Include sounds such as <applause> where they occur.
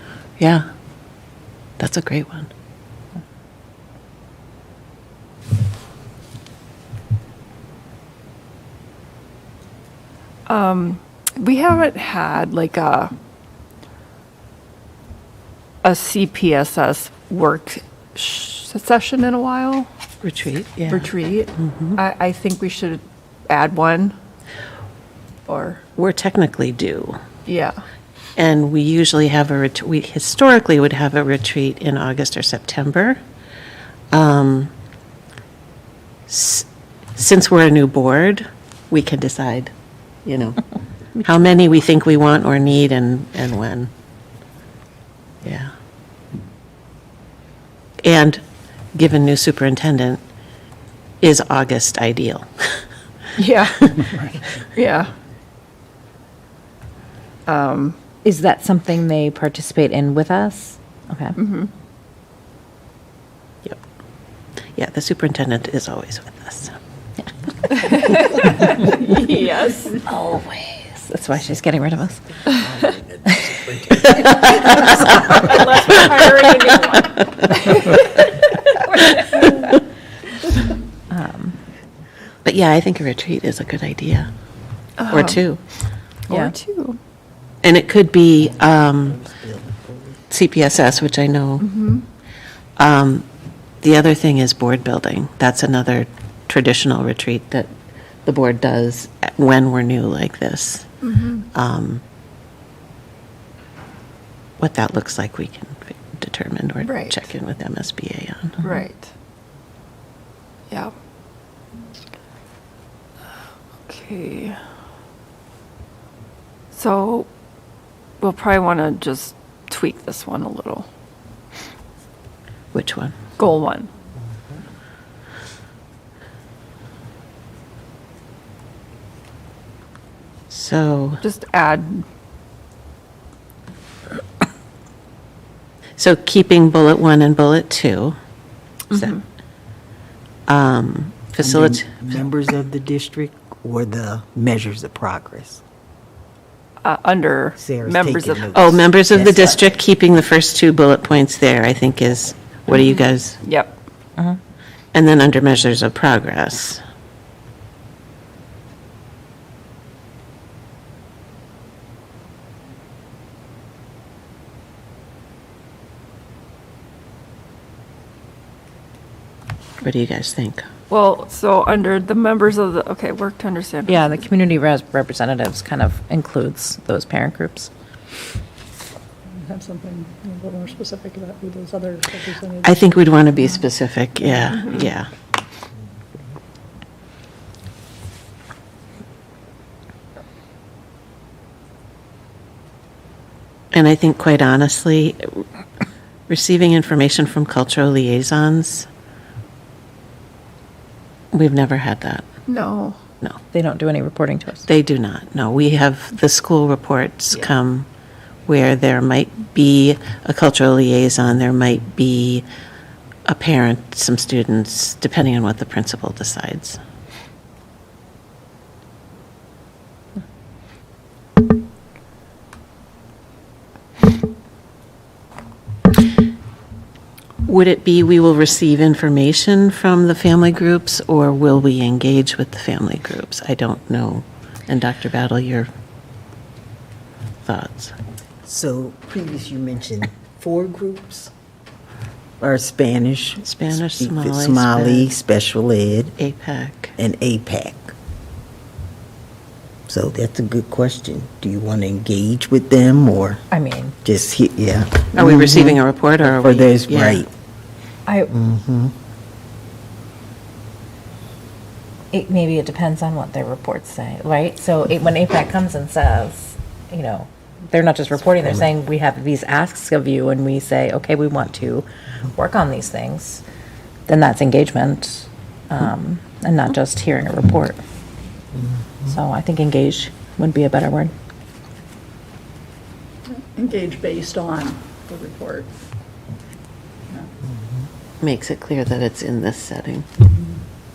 yeah, that's a great one. We haven't had like a a CPSS work sh- session in a while. Retreat, yeah. Retreat. I, I think we should add one. Or We're technically due, yeah, and we usually have a, ret- we historically would have a retreat in August or September. Um, s- Since we're a new board, we can decide, you know, how many we think we want or need and, and when. Yeah. And given new superintendent, is August ideal? <laughs> yeah, yeah. Um. <laughs> Is that something they participate in with us? Okay. Yep. Yeah, the superintendent is always with us. Yes. Always. That's why she's getting rid of us. Unless we're hiring a new one. But yeah, I think a retreat is a good idea, or two. Or two. And it could be um, CPSS, which I know. Um, The other thing is board building. That's another traditional retreat that the board does when we're new like this. Um, What that looks like, we can fi- determine or Right. check in with MSBA on. Right. Yeah. Okay. So we'll probably want to just tweak this one a little. Which one? Goal one. So, Just add, so keeping bullet one and bullet two. Is that- Um, Facilitate. Members of the district or the measures of progress? uh, under Sarah's members taking of, notes. Oh, members of the Yes. district, keeping the first two bullet points there, I think is, what do you guys, yep. and then under measures of progress. What do you guys think? Well, so under the members of the, okay, work to understand. Yeah, the community res- representatives kind of includes those parent groups. have something a little more specific about who those other representatives I think we'd want to be specific, yeah, yeah. And I think quite honestly, receiving information from cultural liaisons, we've never had that, No. no. They don't do any reporting to us. They do not, no. We have, the school reports come where there might be a cultural liaison, there might be a parent, some students, depending on what the principal decides. Would it be we will receive information from the family groups, or will we engage with the family groups? I don't know. And Dr. Battle, your thoughts? So previous you mentioned four groups are Spanish. Spanish, speak- Somali, Somali, Spa- special ed, APAC. and APAC. So that's a good question. Do you want to engage with them or I mean, just, hit- yeah? Are we receiving a report, or are we? Or there's, yeah. right. I. It, maybe it depends on what their reports say, right? So it, when APAC comes and says, you know, they're not just reporting, they're saying, we have these asks of you, and we say, okay, we want to work on these things, then that's engagement, um, and not just hearing a report. So I think engage would be a better word. engage based on the report. Makes it clear that it's in this setting.